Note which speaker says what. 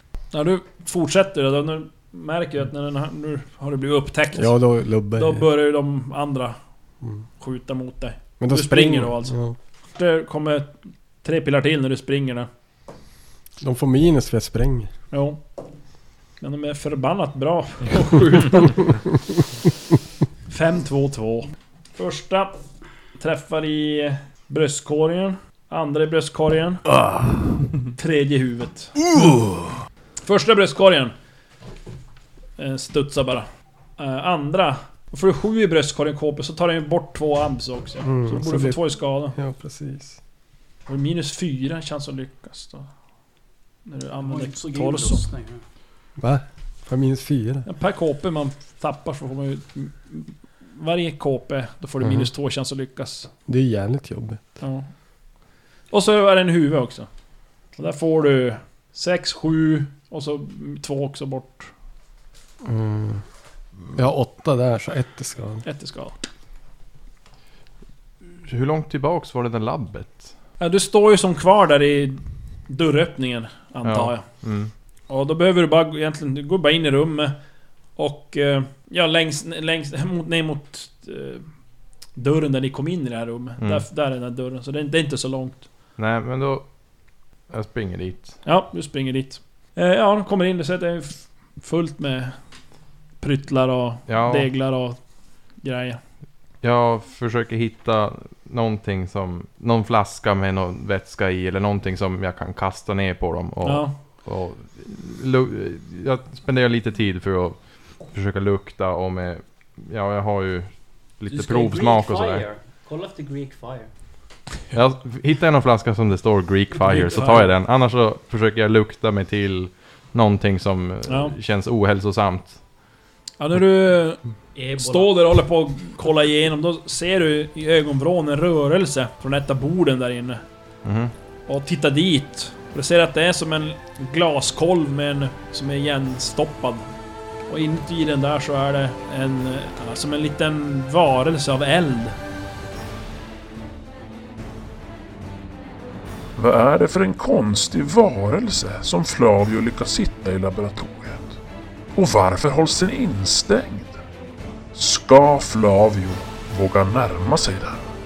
Speaker 1: När du fortsätter då, nu märker du att när den här, nu har du blivit upptäckt.
Speaker 2: Ja, då lubbar
Speaker 1: Då
Speaker 2: jag.
Speaker 1: börjar ju de andra
Speaker 2: Mm.
Speaker 1: skjuta mot dig.
Speaker 2: Men då
Speaker 1: du springer
Speaker 2: springer
Speaker 1: då alltså?
Speaker 2: Ja.
Speaker 1: Det kommer tre pilar till när du springer där.
Speaker 2: De får minus för jag spränger.
Speaker 1: Jo. Men de är förbannat bra på att skjuta. 5-2-2. Första träffar i bröstkorgen. Andra i bröstkorgen. Tredje i huvudet. Första bröstkorgen. Eh, Studsar bara. Eh, Andra. Då får du sju i bröstkorgen KP, så tar den ju bort två abs också.
Speaker 2: Mm,
Speaker 1: så du
Speaker 2: så
Speaker 1: borde få
Speaker 2: det-
Speaker 1: två i skada.
Speaker 2: Ja, precis.
Speaker 1: Har du minus fyra chans att lyckas då? När du
Speaker 3: Oj,
Speaker 1: använder
Speaker 3: grym
Speaker 1: torso.
Speaker 3: rustning.
Speaker 2: Va? Får jag minus fyra?
Speaker 1: Ja, Per KP man tappar så får man ju... Varje KP, då får du
Speaker 2: Mhm.
Speaker 1: minus två chans att lyckas.
Speaker 2: Det är jävligt jobbigt.
Speaker 1: Ja. Och så är det en huvud också. Så där får du 6, 7 och så två också bort.
Speaker 2: Mm. Jag har åtta där, så ett är skadat.
Speaker 1: Ett i skada.
Speaker 4: Hur långt tillbaks var det där labbet?
Speaker 1: Ja, du står ju som kvar där i dörröppningen, antar
Speaker 4: Ja.
Speaker 1: jag.
Speaker 4: Mm.
Speaker 1: Och då behöver du bara gå- egentligen, du går bara in i rummet och... eh, Ja, längst, längst mot, ner mot eh, dörren där ni kom in i det här rummet.
Speaker 4: Mm.
Speaker 1: Där, där är den här dörren, så det, är- det är inte så långt.
Speaker 4: Nej, men då... Jag springer dit.
Speaker 1: Ja, du springer dit. Eh, ja, de kommer in. Du ser att det är f- fullt med pryttlar och
Speaker 4: Ja,
Speaker 1: deglar och grejer.
Speaker 4: jag försöker hitta någonting som... Någon flaska med någon vätska i eller någonting som jag kan kasta ner på dem. Och,
Speaker 1: Ja.
Speaker 4: och, lu- jag spenderar lite tid för att försöka lukta och med... Ja, jag har ju
Speaker 3: Du
Speaker 4: lite
Speaker 3: ska ju
Speaker 4: provsmak
Speaker 3: Greek
Speaker 4: och sådär.
Speaker 3: Fire. Kolla efter Greek Fire.
Speaker 4: Jag hittar jag någon flaska som det står Greek Fire så tar jag den. Annars så försöker jag lukta mig till någonting som eh,
Speaker 1: Ja.
Speaker 4: känns ohälsosamt.
Speaker 1: ja, när du
Speaker 3: Ebola.
Speaker 1: står där och håller på och kollar igenom, då ser du i ögonvrån en rörelse från ett av borden där inne.
Speaker 4: Mhm.
Speaker 1: Och tittar dit. Du ser att det är som en glaskolv med en, som är igenstoppad. Och inuti den där så är det en, eh, som en liten varelse av eld.
Speaker 5: Vad är det för en konstig varelse som Flavio lyckats hitta i laboratoriet? Och varför hålls den instängd? Ska Flavio våga närma sig den?